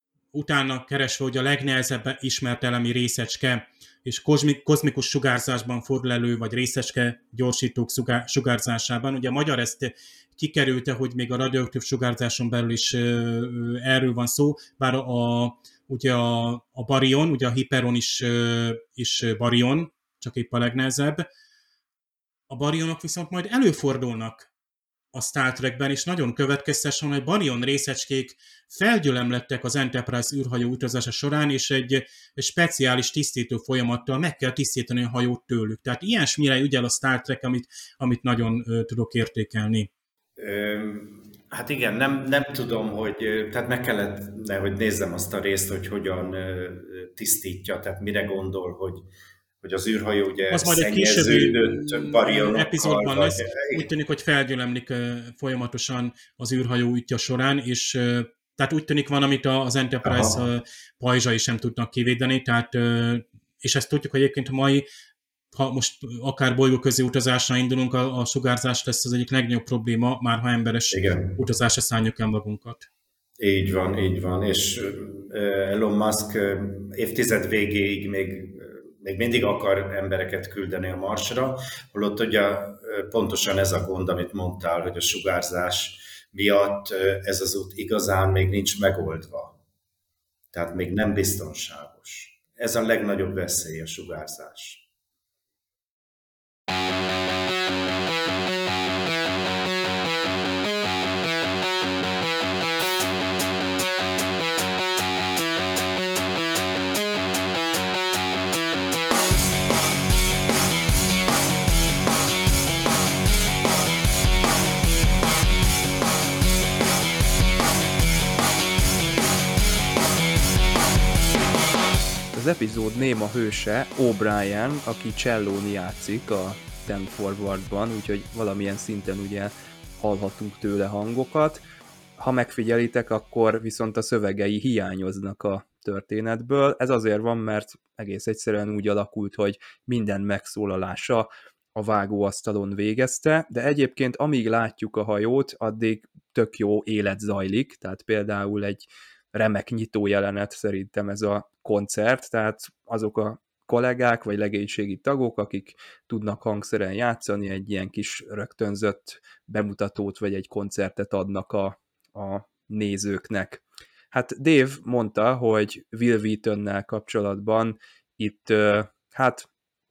utána keresve, hogy a legnehezebb ismert elemi részecske, és kozmikus sugárzásban fordul elő, vagy részecske gyorsítók sugárzásában. Ugye a magyar ezt kikerülte, hogy még a radioaktív sugárzáson belül is erről van szó, bár a, ugye a, a barion, ugye a hiperon is, is barion, csak épp a legnehezebb. A barionok viszont majd előfordulnak a Star Trekben, és nagyon következtesen, hogy barion részecskék felgyülemlettek az Enterprise űrhajó utazása során, és egy, speciális tisztító folyamattal meg kell tisztítani a hajót tőlük. Tehát ilyesmire ügyel a Star Trek, amit, amit nagyon tudok értékelni. Hát igen, nem, nem tudom, hogy, tehát meg kellett, hogy nézzem azt a részt, hogy hogyan tisztítja, tehát mire gondol, hogy, hogy az űrhajó ugye az majd egy későbbi epizódban lesz. Úgy tűnik, hogy felgyülemlik folyamatosan az űrhajó útja során, és tehát úgy tűnik van, amit az Enterprise Aha. pajzsai sem tudnak kivédeni, tehát és ezt tudjuk, hogy egyébként a mai ha most akár bolygóközi utazásra indulunk, a, a sugárzás lesz az egyik legnagyobb probléma, már ha emberes Igen. utazásra szálljuk el magunkat. Így van, így van, és Elon Musk évtized végéig még még mindig akar embereket küldeni a Marsra, holott ugye pontosan ez a gond, amit mondtál, hogy a sugárzás miatt ez az út igazán még nincs megoldva. Tehát még nem biztonságos. Ez a legnagyobb veszély a sugárzás. Epizód néma hőse O'Brien, aki csellón játszik a Ten Forwardban, úgyhogy valamilyen szinten ugye hallhatunk tőle hangokat. Ha megfigyelitek, akkor viszont a szövegei hiányoznak a történetből. Ez azért van, mert egész egyszerűen úgy alakult, hogy minden megszólalása a vágóasztalon végezte, de egyébként amíg látjuk a hajót, addig tök jó élet zajlik, tehát például egy remek nyitó jelenet szerintem ez a koncert, tehát azok a kollégák vagy legénységi tagok, akik tudnak hangszeren játszani, egy ilyen kis rögtönzött bemutatót vagy egy koncertet adnak a, a nézőknek. Hát Dave mondta, hogy Will Wheatonnel kapcsolatban itt hát